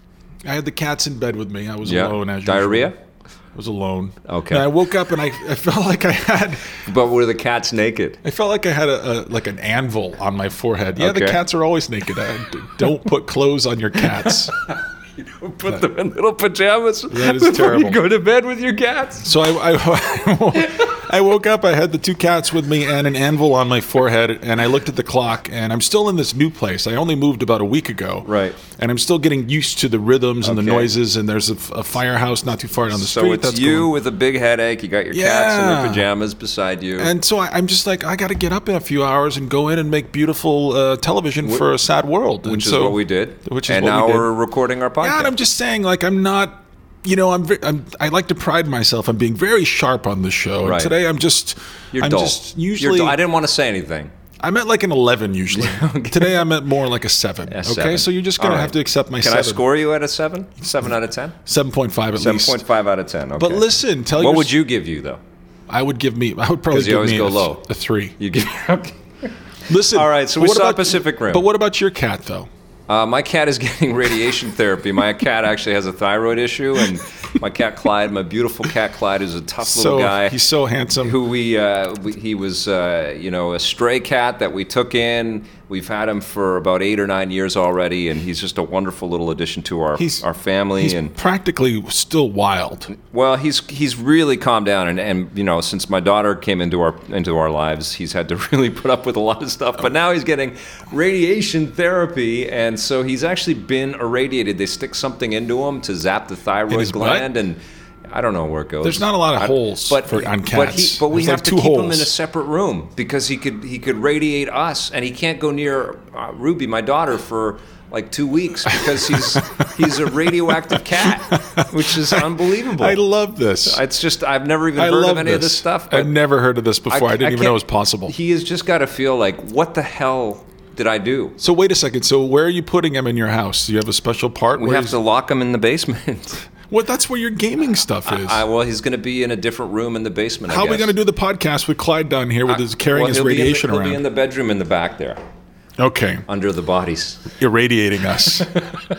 I had the cats in bed with me. I was Yeah. alone as Diarrhea. usual. I was alone. Okay. And I woke up and I, I felt like I had But were the cats naked? I felt like I had a, a like an anvil on my forehead. Yeah, the Okay. cats are always naked. I, d- don't put clothes on your cats. Put them in little pajamas That is before you terrible. go to bed with your cats. So I, I, I woke up. I had the two cats with me and an anvil on my forehead. And I looked at the clock. And I'm still in this new place. I only moved about a week ago. Right. And I'm still getting used to the rhythms and Okay. the noises. And there's a, f- a firehouse not too far down the So street. it's you going- with a big headache. You got your cats in Yeah. their pajamas beside you. And so I, I'm just like, I got to get up in a few hours and go in and make beautiful uh, television for a sad world. which is what we did. Which is and what now we did. are recording our podcast. Yeah, and I'm just saying, like, I'm not. You know, I'm, ve- I'm. I like to pride myself on being very sharp on the show. Right. And today, I'm just. You're I'm dull. just You're usually. dull. I didn't want to say anything. I'm at like an 11 usually. Today, I'm at more like a seven. A okay, seven. so you're just gonna All right. have to accept my Can I seven. score you at a seven? Seven out of ten. Seven point five at Seven least. point five out of ten. Okay. But listen, tell what your- would you give you though? I would give me. I would probably 'Cause you give always me go a, th- low. a three. You give. Okay. Listen. All right, so we what saw about, Pacific Rim. But what about your cat though? Uh, my cat is getting radiation therapy. My cat actually has a thyroid issue, and my cat Clyde, my beautiful cat Clyde, is a tough little so guy. he's so handsome. who we, uh, we he was uh, you know a stray cat that we took in We've had him for about eight or nine years already, and he's just a wonderful little addition to our He's- our family. He's and practically still wild. well, he's he's really calmed down, and, and you know, since my daughter came into our into our lives, he's had to really put up with a lot of stuff. But now he's getting radiation therapy, and so he's actually been irradiated. They stick something into him to zap the his thyroid butt? gland, and I don't know where it goes. There's not a lot of I- holes but for- But, on he, cats. but we There's have like to two keep him in a holes. separate room because he could he could radiate us, and he can't go near uh, Ruby, my daughter, for. Like two weeks because he's he's a radioactive cat, which is unbelievable. I love this. I, It's just I've never even heard love of any of this stuff. but I've never heard of this before. I, didn't even know it can't- was possible. He has just got to feel like, what the hell did I do? so wait a second. So where are you putting him in your house? Do you have a special part? We where have he's- to lock him in the basement. Well, that's where your gaming stuff is. I, well, he's going to be in a different room in the basement. How are we going to do the podcast with Clyde down here with his carrying his radiation be in the, He'll be in around? the bedroom in the back there, okay, under the bodies. irradiating us.